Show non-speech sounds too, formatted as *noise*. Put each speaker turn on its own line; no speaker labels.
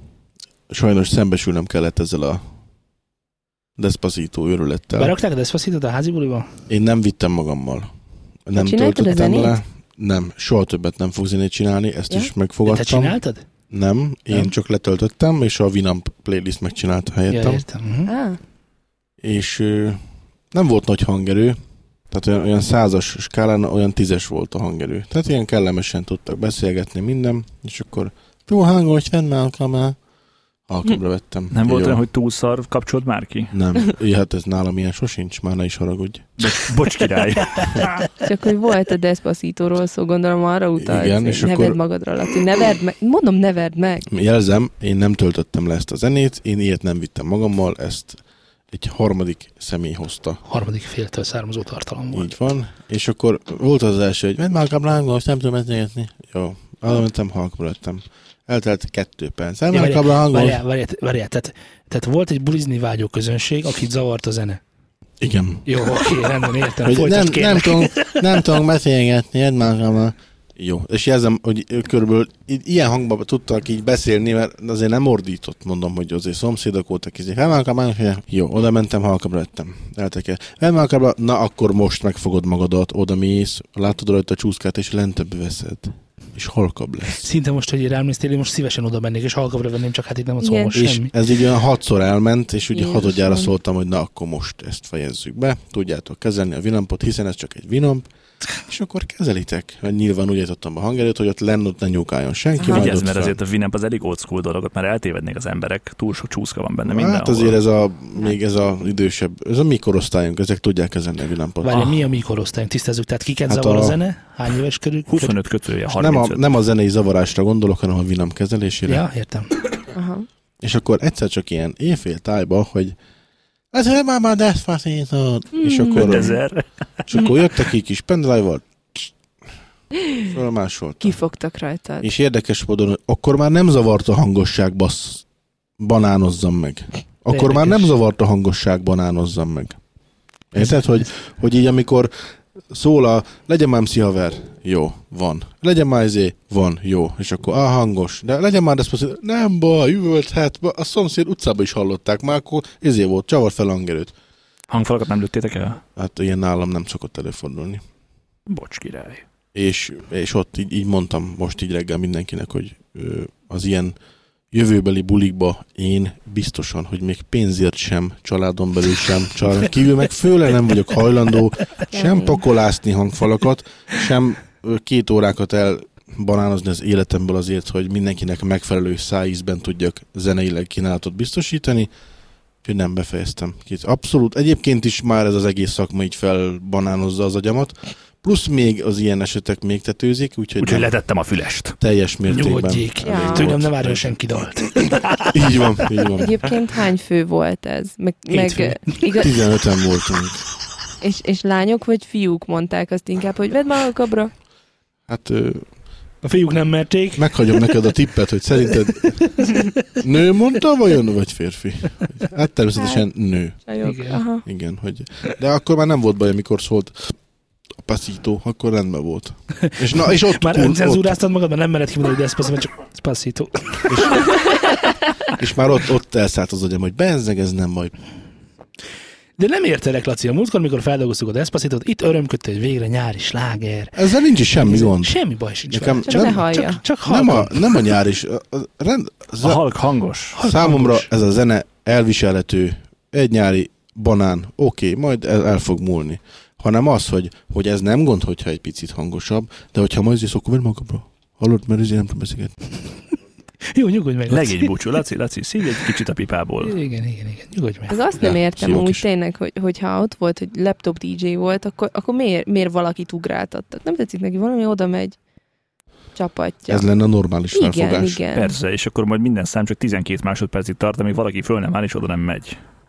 sajnos szembesülnöm kellett ezzel a despacito őrülettel.
Berakták a despacito a házi buliba?
Én nem vittem magammal. Nem
Csináltad a
töltöttem
zenét?
le. Nem, soha többet nem fogsz zenét csinálni, ezt
Ja?
is
De te
megfogadtam.
csináltad?
Nem, én
Nem? csak
csak letöltöttem, és a Vinamp playlist megcsinálta
Ja,
helyettem.
értem. Mhm.
Á,
és ö, nem volt nagy hangerő, tehát olyan, olyan százas skálán olyan tízes volt a hangerő. Tehát ilyen kellemesen tudtak beszélgetni minden, és akkor jó hangos, fenn alkalmá. Alkalomra
Hm.
vettem.
Nem volt
Jó.
olyan, hogy túlszar kapcsolt már ki?
Nem. Ja, hát ez nálam ilyen sosincs, már ne is haragudj.
Bocs,
*laughs*
bocs király.
*laughs* csak hogy volt a Despacitóról szó, gondolom arra utalsz.
Igen,
hogy
és
neved
akkor-
magadra, Laci. Neverd meg. Mondom, neverd meg.
Jelzem, én nem töltöttem le ezt a zenét, én ilyet nem vittem magammal, ezt egy harmadik személy hozta.
Harmadik féltől származó tartalom volt.
Így van. És akkor volt az első, hogy menj már kablánba, most nem tudom beszélgetni. Jó. Elmentem, halkba lettem. Eltelt kettő perc. Menj már
várjál,
kablán
Várjál, várjál, várjál. Tehát, tehát volt egy bulizni vágyó közönség, akit zavart a zene.
Igen.
Jó,
*laughs*
oké, rendben, értem.
Hogy
Folytasd,
nem,
kérlek.
nem, tudom,
*laughs*
nem tudom beszélgetni, egy már kablán. Jó. És jelzem, hogy ő körülbelül i- ilyen hangban tudtak így beszélni, mert azért nem ordított, mondom, hogy azért szomszédok voltak, így felmelkam, jó, oda mentem, halkabb lettem. Elteke. Felmelkam, na akkor most megfogod magadat, oda mész, látod rajta a csúszkát, és lentebb veszed. És halkabb lesz.
Szinte most, hogy így rámnéztél, én most szívesen oda mennék, és halkabbra venném, csak hát itt nem szól
Igen.
most
És
semmi.
ez így olyan hatszor elment, és ugye
Jézusom.
hatodjára szóltam, hogy na akkor most ezt fejezzük be, tudjátok kezelni a vinampot, hiszen ez csak egy vinamp, és akkor kezelitek. Mert nyilván úgy ejtettem a hangerőt, hogy ott lenn ott ne nyúkáljon senki,
Aha.
majd
Vigyázz,
ott
mert
fel.
azért a Winamp az elég old school dolog, ott már eltévednék az emberek, túl sok csúszka van benne
Hát
mindenhol.
azért ez a, még ez a idősebb, ez a mi korosztályunk, ezek tudják kezelni a vinampot.
Várjál,
Ah.
mi a mi korosztályunk? Tisztázzuk, tehát kiket
Hát
zavar a...
a-
zene? Hány éves körül?
25 kötője,
És Nem a,
35.
nem a zenei zavarásra gondolok, hanem a vinamp kezelésére.
Ja, értem.
Aha.
És akkor egyszer csak ilyen éjfél tájba, hogy ez nem már már despacito. És akkor,
5000.
és akkor jöttek ki kis pendrive-val, fölmásolta.
Kifogtak rajtad.
És érdekes módon, hogy akkor már nem zavart a hangosság, bassz, banánozzam meg. Akkor
Érdekes.
már nem zavart a hangosság, banánozzam meg. Érted, hogy, hogy így amikor szól a legyen már MC haver, jó, van. Legyen már izé, van, jó. És akkor a hangos, de legyen már ezt nem baj, üvölthet, ba- a szomszéd utcába is hallották, már akkor izé volt, csavar fel hangerőt.
Hangfalakat nem lőttétek el?
Hát ilyen nálam nem szokott előfordulni.
Bocs király.
és, és ott így, így mondtam most így reggel mindenkinek, hogy ö, az ilyen jövőbeli bulikba én biztosan, hogy még pénzért sem, családon belül sem, családon kívül, meg főleg nem vagyok hajlandó sem pakolászni hangfalakat, sem ö, két órákat el banánozni az életemből azért, hogy mindenkinek megfelelő szájízben tudjak zeneileg kínálatot biztosítani, úgyhogy nem befejeztem. Két abszolút. Egyébként is már ez az egész szakma így felbanánozza az agyamat, plusz még az ilyen esetek még tetőzik, úgyhogy
Úgyhogy
nem,
letettem a fülest.
teljes mértékben.
Nyugodjék.
elég
Ja.
volt.
Tőlem nem várjon senki dalt.
Így van, így van.
Egyébként hány fő volt ez? Meg,
fő.
meg igaz,
15-en voltunk.
és, és lányok vagy fiúk mondták azt inkább, hogy vedd már a kabra.
Hát ö,
A fiúk nem merték.
meghagyom neked a tippet, hogy szerinted nő mondta vajon, vagy férfi? Hát természetesen nő.
Csajok.
Igen.
Aha.
Igen, hogy... De akkor már nem volt baj, amikor szólt a paszító, akkor rendben volt. És, na, és ott,
Már
kur- ott,
öncenzúráztad magad, mert nem mered kimondani, hogy Despacito, csak Despacito.
és már ott, ott elszállt az agyam, hogy benzeg, ez nem baj.
De nem értelek, Laci, a múltkor, mikor feldolgoztuk a despacito itt örömködtél, hogy végre nyári sláger.
Ezzel nincs is semmi gond.
Semmi baj sincs.
Nekem-
vele.
Csak
Nem,
ne hallja.
csak, csak
Nem a,
hallgatom.
nem a nyár is. A, a, rend,
A
za,
halk hangos.
Számomra
hangos.
ez a zene elviselhető, egy nyári banán, oké, okay, majd el, el fog múlni. Hanem az, hogy, hogy ez nem gond, hogyha egy picit hangosabb, de hogyha majd jössz, akkor vedd magamra. Hallod, mert ezért nem tudom beszélgetni.
Jó, nyugodj meg. Laci.
Legény búcsú, Laci, Laci, szívj egy kicsit a pipából.
Igen, igen, igen. Nyugodj meg.
Ez azt nem
Ja,
értem
fiúk
úgy
is.
tényleg, hogy, hogyha ott volt, hogy laptop DJ volt, akkor, akkor miért, miért valakit ugráltattak? Nem tetszik neki valami, oda megy csapatja.
Ez lenne a normális
igen,
felfogás.
igen.
Persze, és akkor majd minden szám csak 12 másodpercig tart, amíg valaki föl nem áll és oda nem megy.